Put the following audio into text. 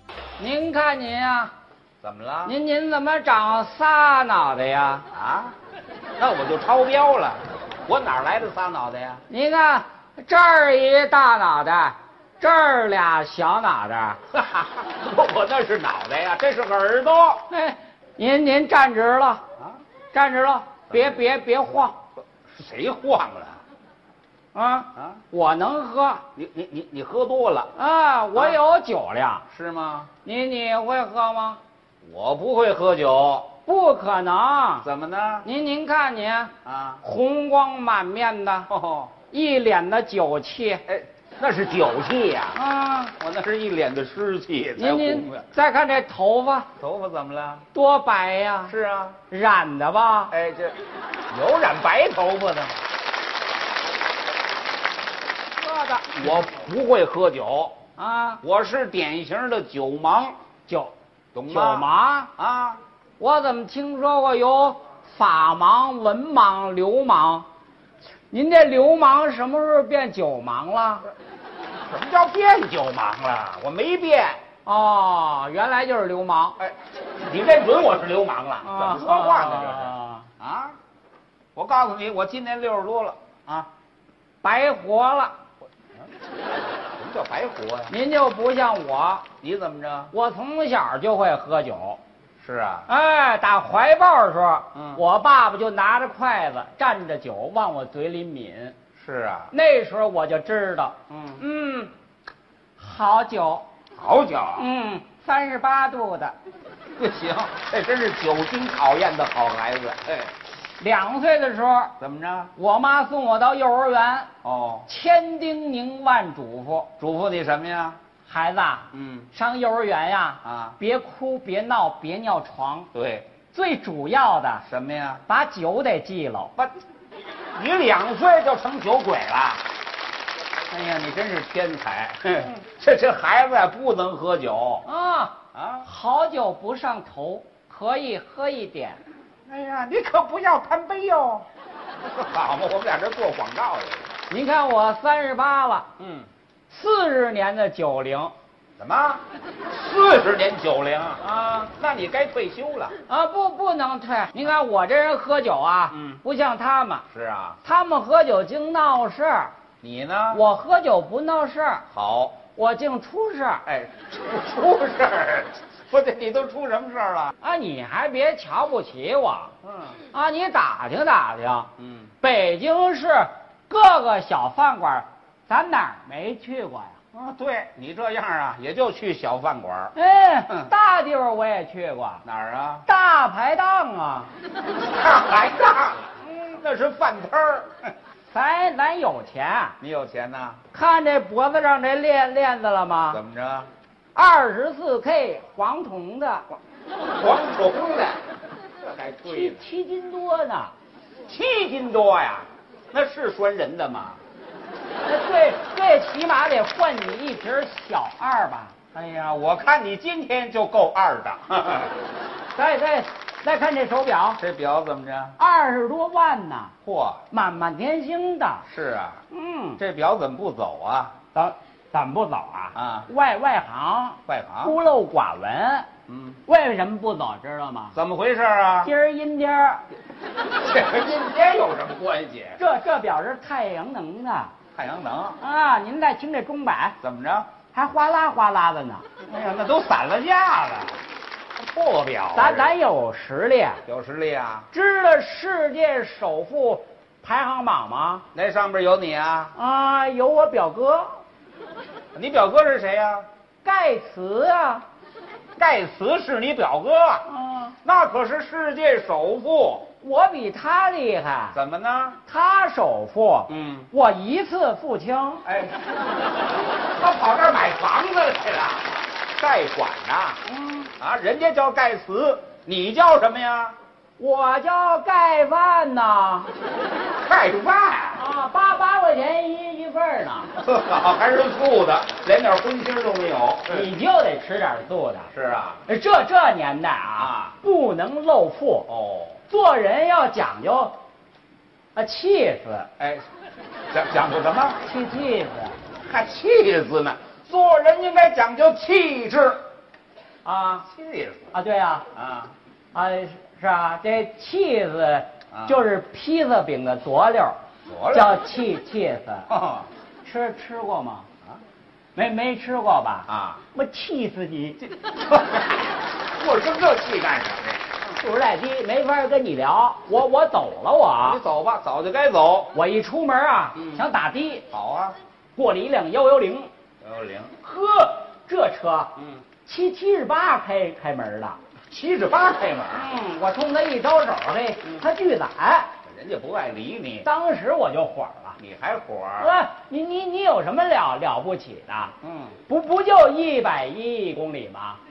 您看您呀、怎么了？您您怎么长仨脑袋呀？啊？那我就超标了，我哪来的仨脑袋呀？您看这儿一大脑袋，这儿俩小脑袋。 哈哈， 我那是脑袋呀，这是耳朵。哎，您您站直了，啊？站直了，别别别晃谁晃了？啊！啊我能喝你你你你喝多了啊，我啊有酒量。是吗？你你会喝吗？我不会喝酒，不可能。怎么呢？您您看您，啊？红光满面的，哦，一脸的酒气哎，那是酒气呀、啊！我那是一脸的湿气您才红您的。再看这头发头发怎么了？多白呀，是啊，染的吧？哎，这有染白头发的吗？喝的我不会喝酒，啊，我是典型的酒盲，酒懂吗？酒盲，啊，我怎么听说过有法盲、文盲、流氓？您这流氓什么时候变酒盲了？什么叫变酒盲了？我没变。哦，原来就是流氓。哎，你认准我是流氓了？怎么说话呢？这是啊啊！我告诉你，我今年六十多了啊！白活了，什么叫白活呀、您就不像我，你怎么着？我从小就会喝酒。是啊，哎，打怀抱的时候，嗯我爸爸就拿着筷子蘸着酒往我嘴里抿。是啊，那时候我就知道，嗯，嗯，好酒，好酒啊，嗯，三十八度的，不行，这真是酒精考验的好孩子。哎，两岁的时候，怎么着？我妈送我到幼儿园，哦，千叮咛万嘱咐，嘱咐你什么呀？孩子啊，嗯，上幼儿园呀，啊别哭，别闹，别尿床，对，最主要的，什么呀？把酒得忌了。不，你两岁就成酒鬼了。哎呀，你真是天才！哼这这孩子呀不能喝酒啊，啊！好酒不上头，可以喝一点。哎呀，你可不要贪杯哟！好嘛，我们俩这做广告去。您看我三十八了，嗯，四十年的酒龄怎么？四十年酒龄，啊那你该退休了。啊，不不能退。您看我这人喝酒啊，嗯不像他们，是啊，他们喝酒净闹事儿，你呢？我喝酒不闹事儿，好，我净出事儿。哎，出出事儿，不是你都出什么事儿了？啊，你还别瞧不起我，嗯啊，你打听打听，嗯，北京市各个小饭馆儿，咱哪儿没去过呀？啊，对你这样啊，也就去小饭馆儿哎嗯，大地方我也去过，哪儿啊？大排档啊，那还大，嗯，那是饭摊儿。咱咱有钱， 你有钱呐？看这脖子上这链链子了怎吗？么着？二十四 K 黄铜的，蝗虫的，这还贵七呢？七斤多呢。七斤多呀？那是拴人的吗？那最最起码得换你一瓶小二吧。哎呀，我看你今天就够二的。再再再看这手表， 这表怎么着？二十多万呢，嚯，满满天星的。是啊，嗯，这表怎么不走啊？怎怎不走啊？啊外外行，外行，孤陋寡闻。嗯，为什么不走？知道吗？怎么回事 啊？今儿阴天儿，这和阴天有什么关系？这这表是太阳能的太阳能啊！您再听这钟摆，怎么着？还哗啦哗啦的呢。哎呀，那都散了架了，破表啊。咱这咱有实力，有实力啊！知道世界首富排行榜吗？那上边有你啊，啊，有我表哥你表哥是谁呀、盖茨啊，盖茨是你表哥，啊，那可是世界首富。我比他厉害，怎么呢？他首富，嗯，我一次付清。哎，他跑这儿买房子来了，贷款呐、嗯，啊，人家叫盖茨，你叫什么呀？我叫盖饭呐。盖饭。 啊，八八块钱一一份儿呢，呵好，还是素的，连点荤腥都没有。你就得吃点素的。是啊，这这年代啊啊，不能露富，哦，做人要讲究，啊气死。哎，讲讲究什么？气气的还气死呢！做人应该讲究气质，啊气死啊，对啊， 啊！啊是啊，这气子啊就是披萨饼的佐料，佐料叫气气子。哦 吃吃过吗？啊没没吃过吧？啊，我气死 你！ 我生这气干什么呀？主赖逼，没法跟你聊，我我走了我你。走吧，早就该走。我一出门啊，嗯想打的，好啊，过了一辆幺幺零，幺幺零，呵，这车嗯，七七十八开开门的，七十八开门，嗯，我冲他一招手，嘿，他拒载，人家不爱理 你，当时我就火了，你还火？啊，你你你有什么了了不起的？嗯不不就一百一公里吗？